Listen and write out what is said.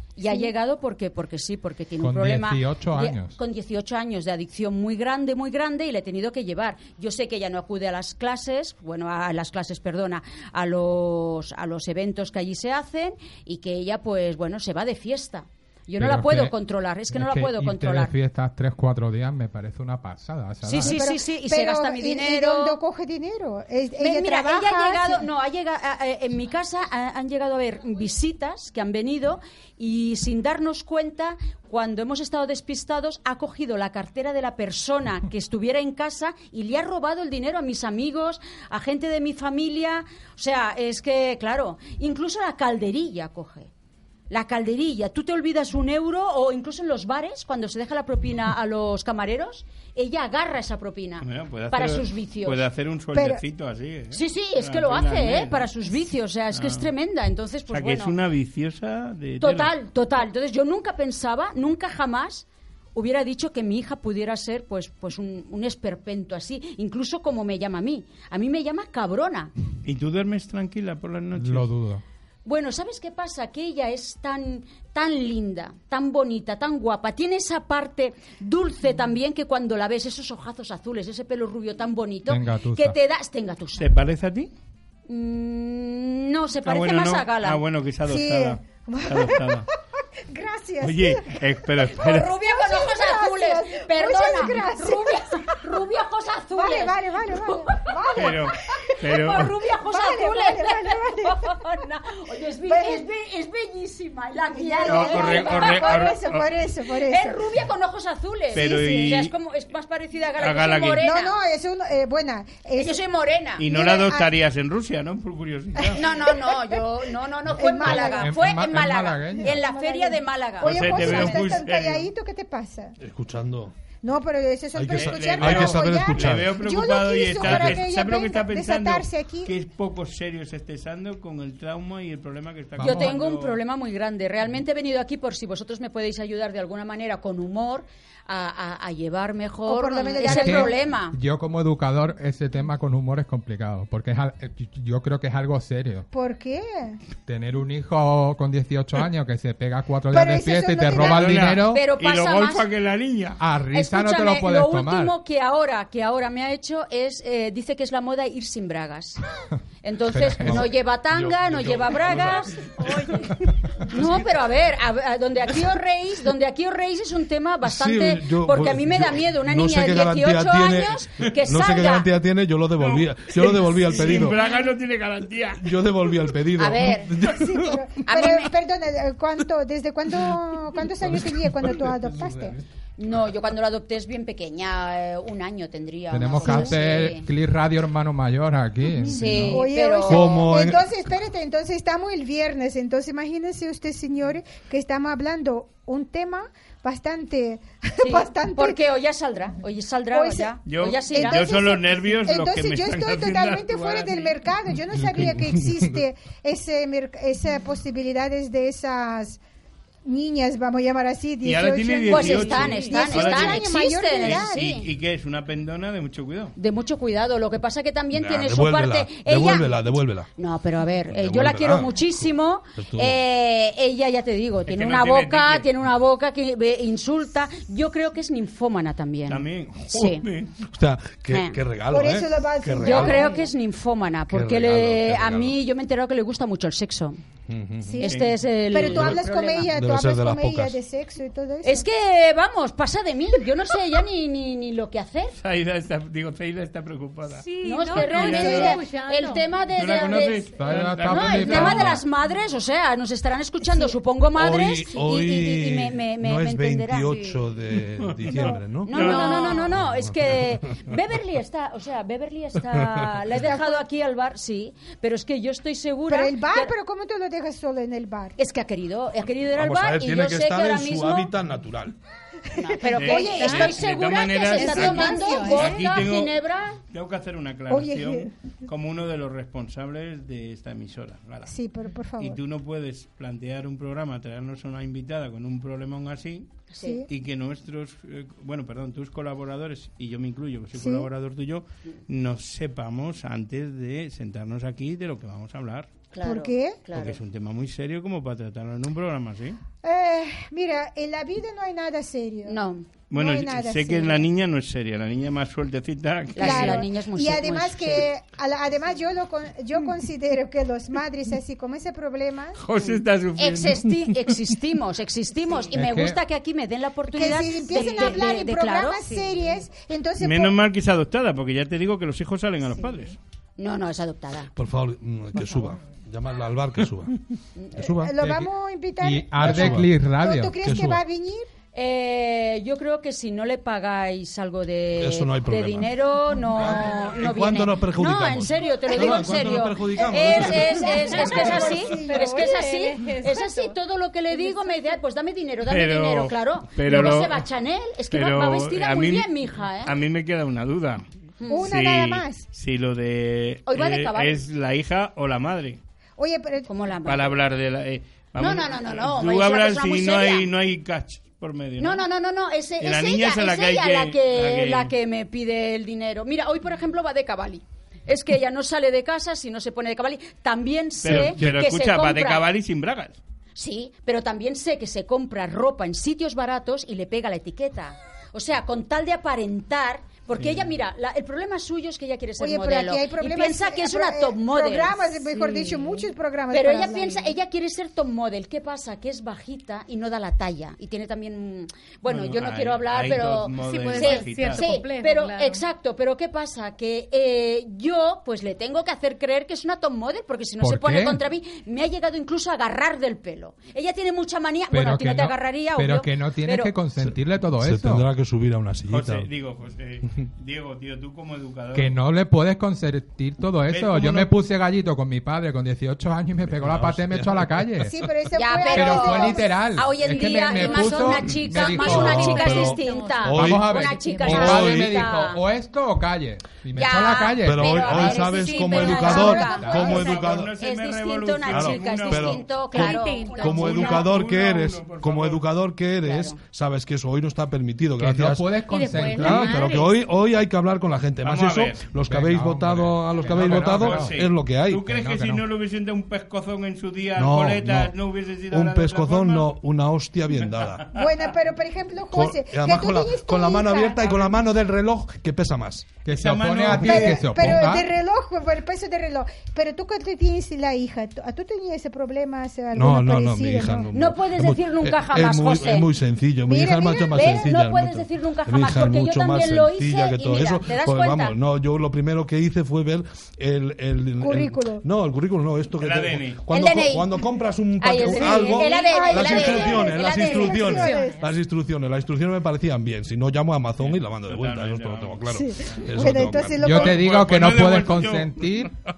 Y ha llegado porque, porque sí, porque tiene un Con problema. 18 de- años. con 18 años de adicción muy grande, muy grande y le he tenido que llevar. Yo sé que ella no acude a las clases, bueno, a las clases, perdona, a los, a los eventos que allí se hacen y que ella, pues bueno, se va de fiesta. Yo no Pero la puedo que- controlar, es que no la puedo irte controlar. de fiestas 3, 4 días me parece una pasada. esa Sí, edad. sí, sí, sí, y se gasta mi ¿y- dinero. ¿Y dónde coge dinero? Es- Me- Pues ella Mira, trabaja, ella ha llegado, sí. no, ha llegado, a- a- en mi casa ha- han llegado a ver visitas que han venido y sin darnos cuenta, cuando hemos estado despistados, ha cogido la cartera de la persona que estuviera en casa y le ha robado el dinero a mis amigos, a gente de mi familia. O sea, es que, claro, incluso la calderilla coge. La calderilla, tú te olvidas un euro o incluso en los bares, cuando se deja la propina a los camareros, ella agarra esa propina Bueno, puede para hacer- pues sus vicios. Puede hacer un sueldecito así. ¿eh? Sí, sí, es Para que lo fin de hace, ¿eh? mes. Para sus vicios, o sea, es que es Ah. tremenda. Entonces, o sea, pues que bueno. es una viciosa de... tela. Total, total. Entonces, yo nunca pensaba, nunca jamás hubiera dicho que mi hija pudiera ser pues pues un, un esperpento así, incluso como me llama a mí. A mí me llama cabrona. ¿Y tú duermes tranquila por las noches? Lo dudo. Bueno, ¿sabes qué pasa? Que ella es tan tan linda, tan bonita, tan guapa. Tiene esa parte dulce también que cuando la ves esos ojazos azules, ese pelo rubio tan bonito Te engatusa. que te das, tenga tus. ¿Te parece a ti? Mm, No, se Ah, parece bueno, más no. a Gala. Ah, bueno, que está Sí. adoptada. Está adoptada. Gracias. Oye, eh, pero Con espera. rubia con ojos gracias, azules. muchas Perdona. gracias. Rubia, rubia ojos Vale, azules. vale, vale, vale. vale. Pero, pero... Con rubia ojos Vale, azules. vale, Perdona. Oye, es, be- Vale. es be- es bellísima. La guía. Ya, No, ya, corre- ya, ya. corre- oh. por corre- eso, por eso, por eso. Es rubia con ojos azules. Pero Sí, sí. y- O sea, es, como, es más parecida a Gala. A Gala yo soy Gay. morena. No, no, es un, eh, buena. Es, Yo soy morena. Y no Mira, la ah. adoptarías en Rusia, ¿no? Por curiosidad. No, no, no, yo, no, no, no, fue En en Málaga. Málaga, En- fue en Ma- en Málaga, malagueña. en la feria de Málaga. Oye, Oye, pues, José, José, te veo estás muy tan serio. calladito, ¿qué te pasa? Escuchando. No, pero eso son Hay para que sa- escuchar, hay para que saber apoyar. escuchar. Le veo Yo preocupado lo y quiso para está, que ella ¿sabe lo que está venga, pensando? desatarse aquí. Que es poco serio se está pensando con el trauma y el problema que está Yo Vamos. tengo un causando. problema muy grande. Realmente he venido aquí por si vosotros me podéis ayudar de alguna manera con humor a, a- a llevar O mejor por lo menos ese ya que no- problema. Yo como educador ese tema con humor es complicado, porque es, al- eh, yo creo que es algo serio. ¿Por qué? Tener un hijo con 18 años que se pega cuatro días Pero de eso fiesta y no te tiene roba el Perdona, dinero, Pero y lo pasa golfa más- que la niña. Ah, a risa no te Escúchame, lo puedes lo tomar. último que ahora que ahora me ha hecho es eh, dice que es la moda ir sin bragas. Entonces Pero, no no. lleva tanga, Yo- no yo- lleva bragas. No, pero a ver, a- a donde aquí os reís, donde aquí os reís es un tema bastante Sí, yo- pues, porque a mí me da yo- miedo una no niña sé de qué garantía 18 tiene- años que No sé qué salga garantía tiene, yo lo devolvía. Yo lo devolvía el Sin pedido. braga no tiene garantía. Yo devolvía el pedido. A ver. Sí, pero, A mí pero, me- perdona, eh, ¿cuánto, ¿desde cuándo, cuántos años tenía cuando tú adoptaste? No, yo cuando la adopté es bien pequeña, eh, un año tendría. Tenemos que una cosa hacer así. clic radio hermano mayor aquí. Sí, ¿no? Oye, pero- oye, ¿Cómo? entonces, espérate, entonces estamos el viernes, entonces imagínense usted, señores, que estamos hablando un tema bastante, Sí, bastante... Porque hoy ya saldrá, hoy saldrá, Hoy hoy ya. se- Yo- hoy ya se irá. yo son los nervios los Entonces que me yo están estoy haciendo totalmente actuar fuera del así. mercado. Yo no sabía que existe ese merc- esas posibilidades de esas niñas, vamos a llamar así, 18. Y ahora tiene 18. Pues están, están, Ahora están, tiene- años mayor de existen, edad. sí. Eh, ¿Y, y qué es? Una pendona de mucho cuidado. De mucho cuidado, lo que pasa que también Nah, tiene su devuélvela, parte... Ella... Devuélvela, devuélvela. No, pero a ver, eh, yo Devuélvela. la quiero muchísimo. Pues tú. Eh, ella, ya te digo, tiene que no una tiene boca, ticket. tiene una boca que eh, insulta. Yo creo que es ninfómana también. También. Sí. Joder. O sea, qué, Eh. qué regalo, Por ¿eh? eso lo vas a Qué decir. Yo regalo. creo que es ninfómana, Qué porque regalo, le, qué a regalo. mí yo me he enterado que le gusta mucho el sexo. Sí. Este es el Pero tú hablas con problema. ella, De tú debe ser hablas de las con ella pocas. de sexo y todo eso. Es que, vamos, pasa de mí. Yo no sé ya ni, ni, ni lo que hacer. Zaida está, digo, Zaida está preocupada. Sí, No, es que realmente estoy el escuchando. tema de... ¿Tú la de- conoces? de- Zaida está no, el bonita. tema de las madres, o sea, nos estarán escuchando, supongo, madres, y- hoy, y, y- y me, me- me- no me es entenderán. 28 de diciembre, ¿no? No, no, no, no, no, no, no, es que Beverly está, o sea, Beverly está, la he dejado aquí al bar, sí, pero es que yo estoy segura... Pero el bar, que- pero ¿cómo tú lo dejas solo en el bar? Es que ha querido, ha querido ir al Vamos a bar ver, y tiene yo que sé que estar ahora en su mismo... hábitat natural. No, pero De- que- oye, de- estoy de segura todas maneras, que se aquí- está tomando aquí vodka, tengo- ginebra... Tengo que hacer una aclaración Oye, como uno de los responsables de esta emisora. Lara. Sí, pero por favor. Y tú no puedes plantear un programa, traernos a una invitada con un problemón así Sí. y que nuestros, eh, bueno, perdón, tus colaboradores, y yo me incluyo, que soy Sí. colaborador tuyo, nos sepamos antes de sentarnos aquí de lo que vamos a hablar. Claro, ¿Por qué? claro. Porque es un tema muy serio como para tratarlo en un programa así. Eh, mira, en la vida no hay nada serio. No, Bueno, hay nada sé que serio. la niña no es seria, la niña más sueltecita. que- La- sí, la niña es muy y se- además muy que a la- además yo lo con- yo considero que los madres así como ese problema José está sufriendo. Existi- existimos, existimos. Y Es me que- gusta que aquí me den la que oportunidad si empiezan de, a de- hablar de- en de- claro. programas series, entonces Menos por- mal que es adoptada, porque ya te digo que los hijos salen a los padres. No, no, es adoptada. Por favor, mm, que suba. Llamadla al bar que suba. Eh, Que suba. lo vamos a invitar. Y Que Arde suba. Clear ¿Tú, Radio. tú crees que que va suba. a venir? Eh, yo creo que si no le pagáis algo de, Eso no hay de problema. dinero, no, ¿En no viene. cuánto nos perjudicamos? No, en serio, te lo No, digo no, en ¿en cuánto serio. nos perjudicamos? Es, es- es- es que es así, Pero es que es oye, así, es es así. Todo lo que le digo me dice, pues dame dinero, dame Pero- dinero, claro. pero Luego lo- se va a Chanel, es que va- Pero va, vestida a muy mí- bien, mi hija, ¿eh? A mí me queda una duda. Una Mm. Si- nada más. Si lo de, eh, Hoy va de caballo. es la hija o la madre Oye, pero Como la para hablar de la eh, No, no, no, no, no, es Tú una hablas persona si muy no seria. hay no hay catch por medio. No, no, no, no, no. Es, Y la es niña ella, es a la es que hay ella que- la la, que, que- la que me pide el dinero. Mira, hoy, por ejemplo, va de cabalí. Es que ella no sale de casa si no se pone de cabalí. También Pero, sé pero que se escucha, compra... va de caballo y sin bragas. Sí, pero también sé que se compra ropa en sitios baratos y le pega la etiqueta. O sea, con tal de aparentar... Porque ella, mira, la- el problema suyo es que ella quiere ser Oye, pero modelo. aquí hay y problemas. piensa que es eh, una pro- top eh, model. Programas, mejor dicho, muchos programas. Pero para ella hablar. piensa, ella quiere ser top model. ¿Qué pasa? Que es bajita y no da la talla. Y tiene también. mm, Bueno, Bueno, yo no hay- quiero hablar, hay pero. top models Sí, puede Sí, ser bajitas. cierto sí, complejo, pero claro. exacto. Pero ¿qué pasa? Que eh, yo, pues le tengo que hacer creer que es una top model, porque si no ¿Por se pone qué? contra mí, me ha llegado incluso a agarrar del pelo. Ella tiene mucha manía. bueno, a Pero ti no, que te no, agarraría, pero obvio, que no tienes pero- que consentirle todo Se eso. tendrá que subir a una sillita. José, digo, José, Diego, tío, tú como educador. Que no le puedes consentir todo eso. cómo Yo no? me puse gallito con mi padre con 18 años y me pegó la pata y me echó a la calle. Sí, pero eso Ya, fue pero- algo- Pero fue literal. Ah, hoy en Es que me- día, me y más puso- una me chica, dijo, más una "No, chica es pero distinta. hoy- Vamos a ver. Una chica mi es padre me distinta. dijo, o esto o calle. Y me Ya, echó a la calle. Pero hoy, Pero, a hoy ver, sabes sí, como pero educador, ahora- como Exacto. educador, No se Es me distinto una revolucione. chica, es Claro, pero- distinto, como- claro. Distinto. como Uno, educador uno, que uno, eres, por como favor. educador que eres, sabes que eso hoy no está permitido. que no Gracias. puedes Y después la consentir. Claro, Madre. pero que hoy, hoy hay que hablar con la gente. Más Vamos a eso, ver. los que Venga, habéis hombre. votado, a los que Que habéis no, que no, votado, que no. es lo que hay. ¿Tú crees Que que, no, que si no. no. le hubiesen dado un pescozón en su día No, al coletas, no. no, hubiese sido Un pescozón, no, una hostia bien dada. Bueno, pero por ejemplo, Pues Con- José, y además que tú con la, tienes tu con la mano hija. abierta y con la mano del reloj, que pesa más. Que se Esa mano- opone a ti, que se Pero, pero de oponga. reloj, por el peso de reloj. Pero tú que te tienes la hija, ¿tú, ¿tú tenías ese problema hace No, algo no, no, mi parecido, hija. no? No puedes es muy- decir nunca es- jamás, es muy, José. Es muy sencillo. Mi Mira, hija es mira, mucho más ¿ves? sencilla. No puedes mucho- decir nunca mi jamás, hija es porque yo mucho más también lo hice sencilla que y todo mira, eso. ¿te das Pues, cuenta? vamos, no, yo lo primero que hice fue ver el. el, el- Currículo. no, el currículo no, esto que. El te- ADN. Cuando, El co- DNI. cuando compras un Ahí, paquete, el algo. DNI, el ADN, las el ADN, instrucciones, el las ADN. instrucciones. Las instrucciones, las instrucciones me parecían bien. Si no, llamo a Amazon y la mando de vuelta. Eso Totalmente, te lo tengo claro. Sí. Eso Bueno, lo tengo entonces claro. lo Yo con- te Pues digo que no ponle puedes vuelto. consentir,